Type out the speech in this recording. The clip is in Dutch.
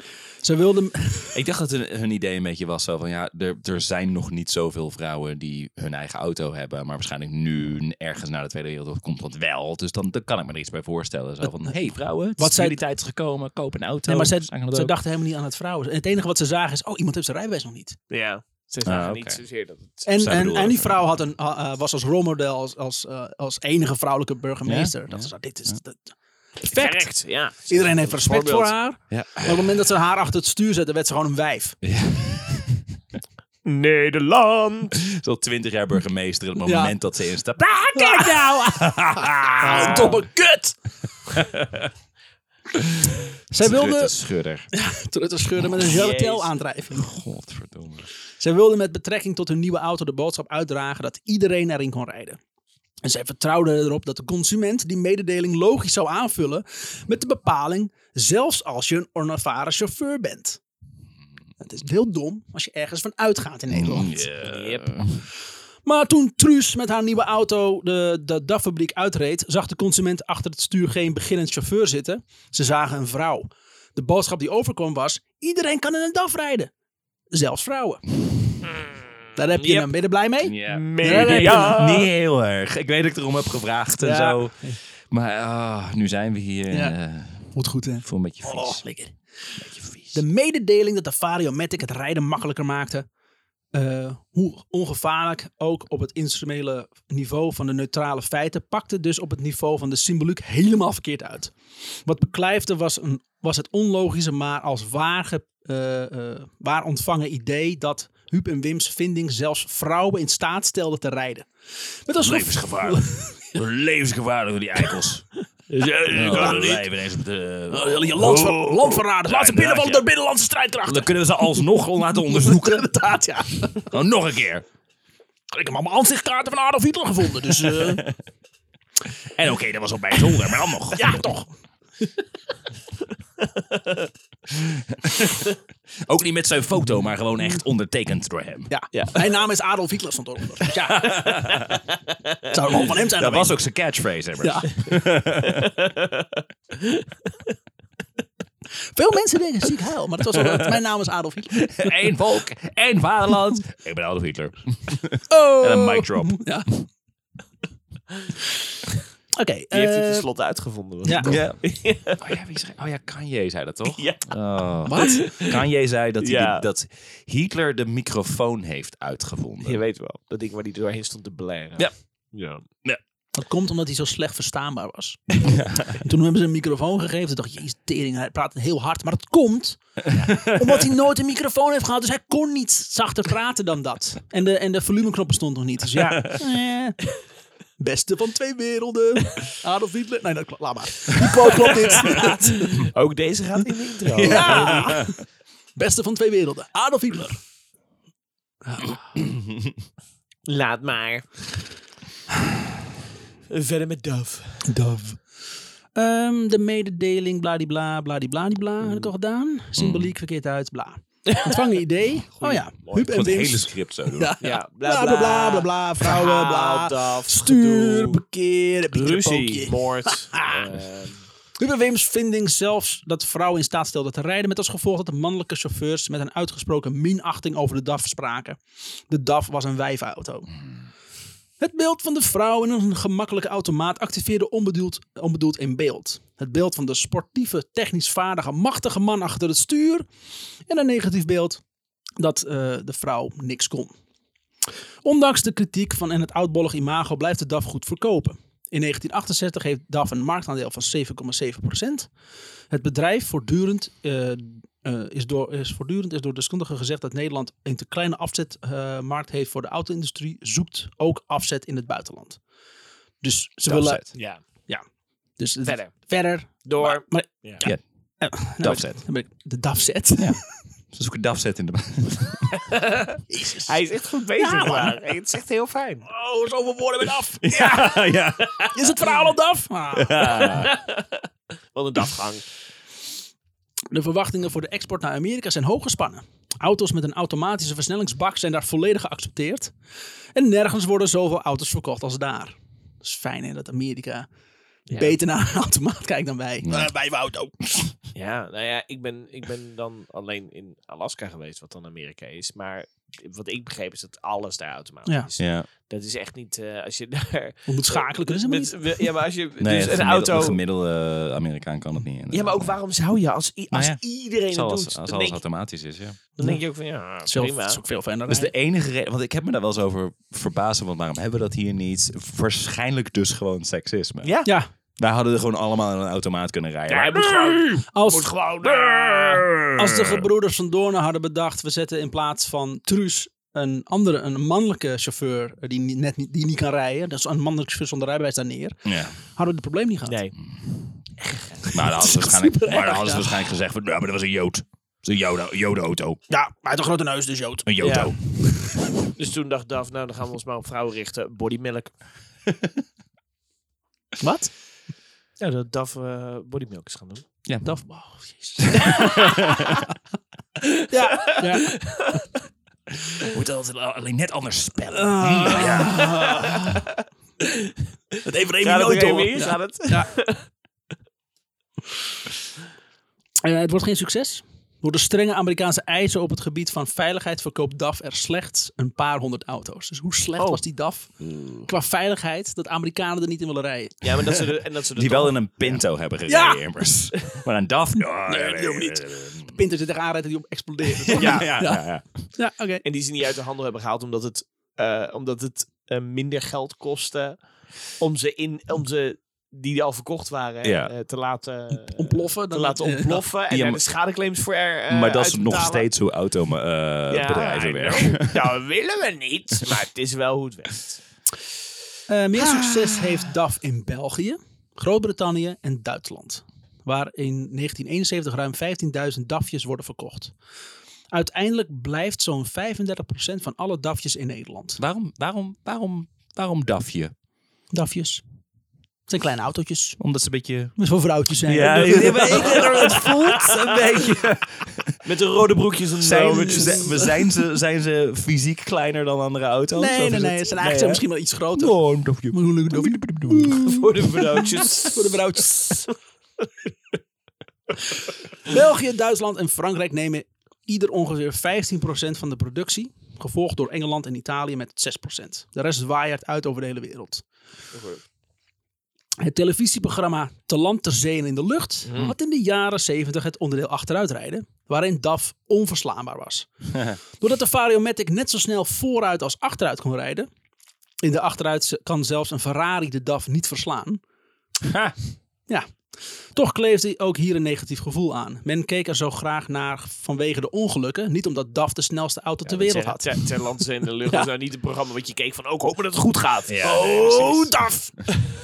Ze wilden. Ik dacht dat hun, hun idee een beetje was zo van ja, er, er zijn nog niet zoveel vrouwen die hun eigen auto hebben. Maar waarschijnlijk nu ergens na de Tweede Wereldoorlog komt dat wel. Dus dan, dan kan ik me er iets bij voorstellen. Zo van, hey vrouwen, het Wat is zij- jullie tijd gekomen, koop een auto. Nee, maar zij, Ze gaan dat zij ook. dachten helemaal niet aan het vrouwen. En het enige wat ze zagen is: oh, iemand heeft zijn rijbewijs nog niet. Ja, ze Ah, zagen oké. niet zozeer dat het... En, Zij en, bedoelen en die even. vrouw had een, ha- eh, was als rolmodel, als, als, eh, als enige vrouwelijke burgemeester. Ja, Dat ja. is, dit is dat- perfect. Correct, ja. Iedereen heeft respect voor Voorbeeld. haar. Ja. Maar op het moment dat ze haar achter het stuur zetten, werd ze gewoon een wijf. Ja. Nederland. Ze is al twintig jaar burgemeester. Het Ja. moment dat ze instapt. Ah, kijk nou! Ah, Domme kut! Zij wilde Rutte Schudder. Rutte scheuren met een gelatel Jezus. aandrijving. Godverdomme. Zij wilden met betrekking tot hun nieuwe auto de boodschap uitdragen dat iedereen erin kon rijden. En zij vertrouwden erop dat de consument die mededeling logisch zou aanvullen met de bepaling, zelfs als je een onervaren chauffeur bent. Het is heel dom als je ergens van uitgaat in Nederland. Mm, Yep. Maar toen Truus met haar nieuwe auto de, de DAF-fabriek uitreed, zag de consument achter het stuur geen beginnend chauffeur zitten. Ze zagen een vrouw. De boodschap die overkwam was: iedereen kan in een DAF rijden. Zelfs vrouwen. Daar heb je Hmm. Yep. hem. Ben je er blij mee? Ja. Media. Niet heel erg. Ik weet dat ik erom heb gevraagd en Ja. zo. Maar ah, nu zijn we hier. Ja. en, eh, Moet goed, hè? ik voel me een beetje vies. Oh, lekker. Een beetje vies. De mededeling dat de Variomatic het rijden makkelijker maakte, eh, hoe ongevaarlijk ook op het instrumentele niveau van de neutrale feiten, pakte dus op het niveau van de symboliek helemaal verkeerd uit. Wat beklijfde was, een, was het onlogische, maar als waar, ge- eh, eh, waar ontvangen idee dat Huub en Wim's vinding zelfs vrouwen in staat stelde te rijden. Met als Levensgevaarlijk. Levensgevaarlijk door die eikels. kan het niet. niet. landver, landverraders, laat ze binnen van de inderdaad, binnenlandse strijdkrachten. Oh. Dan kunnen we ze alsnog laten onderzoeken. Inderdaad, ja. Nou, Dan nog een keer. Ik heb allemaal aanzichtkaarten van Adolf Hitler gevonden, dus... eh, En oké, dat was op mijn zolder, maar dan nog. Ja, toch. Ook niet met zijn foto, maar gewoon echt ondertekend door hem. Ja. Ja. Mijn naam is Adolf Hitler, stond eronder. Dus ja. Het zou wel van hem zijn Dat geweest. was ook zijn catchphrase, hebben. Ja. Veel mensen denken ziek huil, maar het was wel, mijn naam is Adolf Hitler. Eén volk, één vaderland. Ik ben Adolf Hitler. Oh. En een mic drop. Ja. Oké. Die heeft hij eh, tenslotte uitgevonden. was ja. het toch? Oh ja, wie zei, oh ja, Kanye zei dat toch? Ja. Oh. Wat? Kanye zei dat, hij Ja. de- dat Hitler de microfoon heeft uitgevonden. Je weet wel. Dat ding waar die doorheen stond te blaren. Ja. ja. Dat komt omdat hij zo slecht verstaanbaar was. En Toen hebben ze een microfoon gegeven. Toen dacht ik, jezus, tering, hij praat heel hard. Maar dat komt omdat hij nooit een microfoon heeft gehad. Dus hij kon niet zachter praten dan dat. En de, en de volumeknop bestond nog niet. Dus ja, eh. beste van twee werelden. Adolf Hitler. Nee, dat klopt. Laat maar. Die quote klopt inderdaad. Ook deze gaat in de intro. Ja. Beste van twee werelden. Adolf Hitler. Laat maar. Verder met Dove. Dove. Ehm, de mededeling, bladibla, bladibladibla, heb ik al gedaan. Symboliek verkeerd uit, bla. Mm. Ontvangen idee. Oh ja, Huub Van en het hele Wims. script zo doen. Ja, Ja, bla bla bla bla bla, vrouwen, bla. Verhaal, DAF, Stuur, gedoe. bekeer, Ruzie, pieterpookje. moord. ehm, Huub en Wims vinding zelfs dat vrouwen in staat stelden te rijden... met als gevolg dat de mannelijke chauffeurs met een uitgesproken minachting over de DAF spraken. De DAF was een wijfauto. Het beeld van de vrouw in een gemakkelijke automaat activeerde onbedoeld, onbedoeld in beeld. Het beeld van de sportieve, technisch vaardige, machtige man achter het stuur. En een negatief beeld dat eh, de vrouw niks kon. Ondanks de kritiek van en het oudbollig imago blijft de DAF goed verkopen. In 1968 heeft DAF een marktaandeel van 7,7%. Het bedrijf voortdurend, eh, eh, is door, is voortdurend is door deskundigen gezegd dat Nederland een te kleine afzetmarkt heeft voor de auto-industrie, zoekt ook afzet in het buitenland. Dus ze willen. Dafzet. ja, Dus het- verder. Verder. Door. Maar, maar, ja. Ja. eh, nou, Dafzet. dan ben ik- De DAF-set. Ze zoeken Dafzet in de... Hij is echt goed bezig. Dus- Ja, man. maar. Het is echt heel fijn. Oh, zoveel woorden met af. Ja, ja. Is het verhaal al DAF? Ah. Wat een daggang. De verwachtingen voor de export naar Amerika zijn hoog gespannen. Auto's met een automatische versnellingsbak zijn daar volledig geaccepteerd. En nergens worden zoveel auto's verkocht als daar. Dat is fijn hè, dat Amerika beter naar een automaat kijkt dan wij. Ja. Eh, wij hebben auto. Ja, nou ja, ik ben, ik ben dan alleen in Alaska geweest, wat dan Amerika is. Maar wat ik begreep is dat alles daar automatisch Ja. is. ja. Dat is echt niet eh, als je daar. We moeten schakelen, kunnen ze maar niet. Met, we- ja, maar als je. Nee, dus het een gemiddelde- auto. De gemiddelde eh, Amerikaan kan het niet. eh. inderdaad. Ja, maar ook waarom zou je als, i- als Nou iedereen het Zal doet? als, dan, als denk, alles je- automatisch is, ja. dan denk je ook van ja, Zelf- prima. is ook veel fijner. Dat is Dus de enige reden, want ik heb me daar wel eens over verbazen, want waarom hebben we dat hier niet? Waarschijnlijk dus gewoon seksisme. Ja. Ja, Wij hadden er gewoon allemaal in een automaat kunnen rijden. Ja, Wij je moet hebben- gewoon. Oh, moet als, gewoon als de gebroeders van Doornen hadden bedacht... we zetten in plaats van Truus een andere, een mannelijke chauffeur eh, die ni- net niet, die niet kan rijden, dus een mannelijke chauffeur zonder rijbewijs daar neer, Ja. hadden we het probleem niet gehad. Nee. Maar dan hadden ze waarschijnlijk, super maar dan erg, hadden ze ja. waarschijnlijk gezegd: van, ja, maar dat was een Jood. Dat is een Joden- Jodenauto. Ja, maar hij had een grote neus, dus jood. Een Jodo. Ja. Dus toen dacht Daf, nou dan gaan we ons maar op vrouwen richten. Bodymilk. Wat? Ja, dat Daf eh, bodymilk is gaan doen. Dat, oh, jezus. ja, ja. Moet altijd alleen net anders spellen. Ah. Dat heeft Gaat het nooit nog door. even in? Gaat het? Eh, het wordt geen succes. Door de strenge Amerikaanse eisen op het gebied van veiligheid verkoopt DAF er slechts een paar honderd auto's. Dus hoe slecht Oh. was die DAF qua veiligheid dat Amerikanen er niet in willen rijden? Ja, maar dat ze er, en dat ze er Die toch- wel in een pinto hebben gereden, Ja. immers. Maar een DAF? Ja, Nee, dat doen we niet. Pinter zit tegenaan rijdt en die op explodeert. Hmm. Ja, ja, ja. ja. ja oké. En die ze niet uit de handel hebben gehaald omdat het, eh, omdat het eh, minder geld kostte om ze in, om ze die al verkocht waren, Ja. eh, te laten Ontploffen. te dan- laten eh, ontploffen en Ja, daar maar- de schadeclaims voor er, eh, maar dat is uit te nog betalen. steeds hoe autobedrijven Ja, bedrijven I werken. know. Dat willen we niet, maar het is wel hoe het werkt. Eh, meer succes heeft DAF in België, Groot-Brittannië en Duitsland. Waar in 1971 ruim 15.000 DAFjes worden verkocht. Uiteindelijk blijft zo'n 35% van alle DAFjes in Nederland. Waarom, waarom, waarom, waarom DAFje? DAFjes. Het zijn kleine autootjes. Omdat ze een beetje... Dat is voor vrouwtjes zijn. het voelt een beetje... Met de rode broekjes en Zijn, zo. zijn, zijn, ze, zijn ze fysiek kleiner dan andere auto's? Of Nee, is nee, het- nee. Ze zijn eigenlijk hè? misschien wel iets groter. Oh, een DAFje. Maar hoe leuk dat- voor de vrouwtjes. voor de vrouwtjes. België, Duitsland en Frankrijk nemen ieder ongeveer 15% van de productie. Gevolgd door Engeland en Italië met 6%. De rest waaiert uit over de hele wereld. Het televisieprogramma Te land, ter zee en in de lucht had in de jaren 70 het onderdeel achteruitrijden, waarin DAF onverslaanbaar was. Doordat de Variomatic net zo snel vooruit als achteruit kon rijden, in de achteruit kan zelfs een Ferrari de DAF niet verslaan, toch kleefde ook hier een negatief gevoel aan. Men keek er zo graag naar vanwege de ongelukken, niet omdat DAF de snelste auto ter wereld had. Ter, ter land zijn in de lucht Ja. is nou niet een programma wat je keek van, oh, ik hoop maar dat het goed gaat. Ja, oh, nee, precies. DAF!